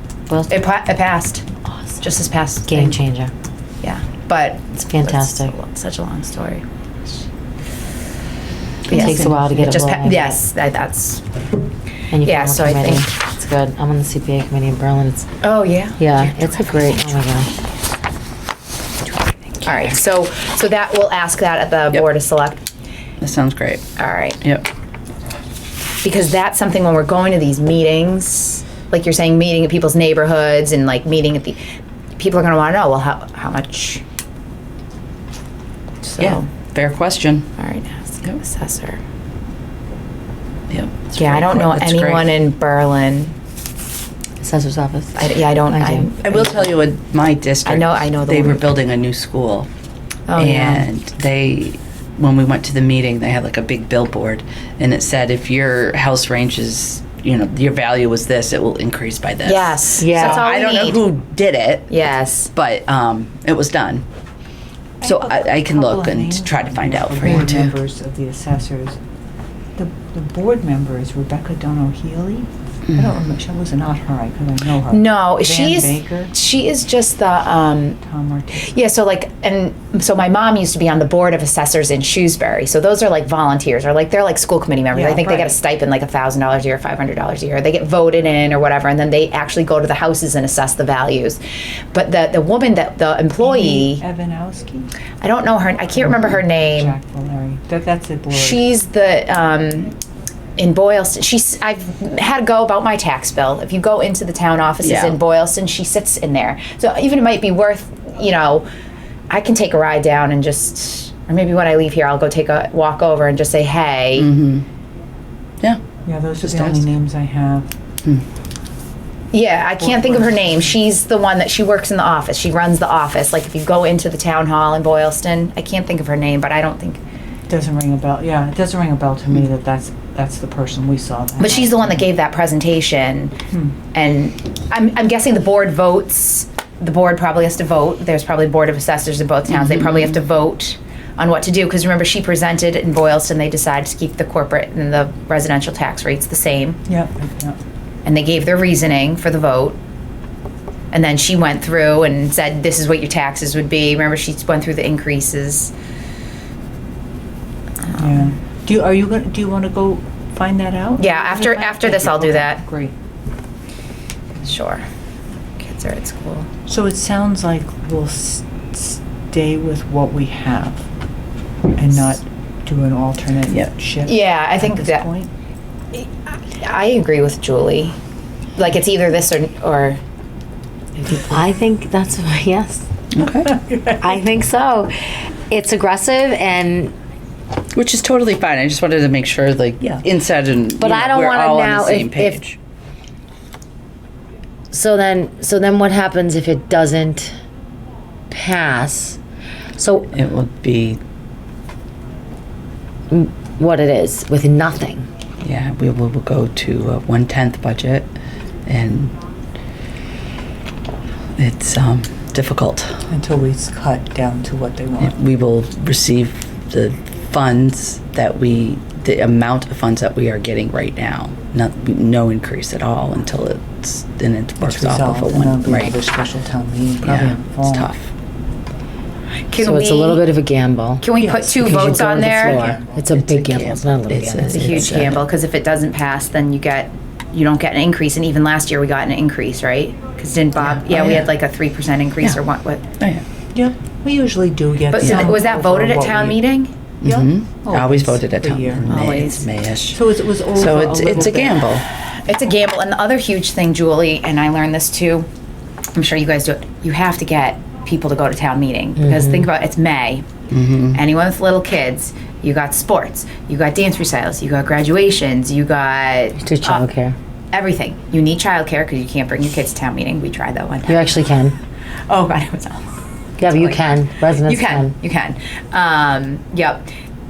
Well, pa- it passed, awesome. just this past. thing. game changer. Yeah, but. It's fantastic. it's a lo- Such a long story. It takes a while to get it just pa- rolling. Yes, that- that's, And you Yeah, form a so I committee. think- it's good. I'm on the CPA committee in Berlin. It's oh, yeah. yeah, it's a great. Oh my god. All right, so, so that, we'll ask that at the Yep. Board of Select. That sounds great. All right. Yep. because that's something when we're going to these meetings, like you're saying, meeting at people's neighborhoods and like meeting at the, people are going to want to know, well, how, how much? So, Yeah. Fair question. All right, ask Yep. assessor. Yep. It's Yeah, I very don't know quick. It's great. anyone in Berlin. Assessor's office. I, yeah, I don't. I do. I'm- I will tell you in my district. I know- I know the They one. were building a new school. Oh, yeah. and they, when we went to the meeting, they had like a big billboard, and it said, "If your house range is, you know, your value was this, it will increase by this." Yes. Yeah. That's all I we don't need. know who did it, Yes. but um, it was done. So I, I can look and try to find out for you board too. members of the assessors. The, the board member is Rebecca Dono Healy. I don't remember, she was not her, I could I know her. Mm. No, Van she's Baker, she is just the um, Tom Ortiz. Yeah, so like, and so my mom used to be on the board of assessors in Shrewsbury. So those are like volunteers, or like they're like school committee members. Yeah, I think they get right. a stipend like thousand dollars a year, five hundred dollars a year. They get voted in or whatever, and then they actually go to the houses and assess the values. But the the woman that the employee, Evanowski? I don't know her. I can't remember her name. Jack Valeri. That, that's the board. She's the um, in Boylston. She's I've had a go about my tax bill. If you go into the town offices Yeah. in Boylston, she sits in there. So even it might be worth, you know, I can take a ride down and just, or maybe when I leave here, I'll go take a walk over and just say, hey. Mm. Mm-hmm. Yeah. Yeah, those are Just the only ask. names I have. Yeah, I can't think of her name. She's the one that she works in the office. She runs the office. Like if you go into the town hall in Boylston, I can't think of her name, but I don't think. Doesn't ring a bell, yeah, it doesn't ring a bell to me that that's, that's the person we saw. Hmm, that Mm. But she's the one that gave that presentation, and I'm, I'm guessing the board votes. The board probably has to vote. There's probably board of assessors in both towns. They probably have to vote on what to do because remember she presented in Boylston. They decided to keep the corporate and the residential tax rates the same, Yep, Um. yep. and they gave their reasoning for the vote. And then she went through and said, "This is what your taxes would be." Remember, she went through the increases. Um, Yeah. Do you, are you gonna, do you wanna go find that out? Yeah, after- after this, I'll do Okay, that. Great. Sure, kids are at school. So it sounds like we'll s- stay with what we have and not do an alternate Yep. shift. Yeah, I at think this that- point. I agree with Julie. Like it's either this or or I think that's yes. Okay. I think so. It's aggressive and Which is totally fine. I just wanted to make sure, like, Yeah. inside and But you I know, don't we're wanna all on now the if- same if- page. So then, so then what happens if it doesn't pass? So It would be, what it is with nothing. yeah, we will will go to a one tenth budget, and it's um, difficult. Until we s- cut down to what they want. We will receive the funds that we, the amount of funds that we are getting right now. Not no increase at all until it's then it It's works off of resolved a and there'll one be right. another special town meeting probably Yeah, in the fall. it's tough. can so we, it's a little bit of a gamble. Can we put Yes, two Because you votes go to on the there? floor. It's a It's a big gamble. It's not a little gamble. gamble. It's It's a huge gamble because if it doesn't pass, then you get you don't get an increase. And even last year we got an increase, right? Because didn't Bob? Yeah, Yeah. Oh, we yeah. had like a three percent increase Yeah. or what? what Oh, yeah. Yeah, we usually do get but so some th- was that over voted at what town we- meeting? Yeah. Mm-hmm. Always voted at Oh, every town. year. in May. Always. It's Mayish. So it was over So a it's, little it's a bit. gamble. It's a gamble. And the other huge thing, Julie, and I learned this too. I'm sure you guys do it. You have to get people to go to town meeting because think about it, it's May. Anyone with little kids, you got sports, you got dance recitals, you got graduations, you got To childcare, everything. You need childcare because you can't bring your kids to town meeting. We tried that one you time. actually can. Oh God, it was awful. Yeah, but you like- can. Residents You can, you can. Um, yep.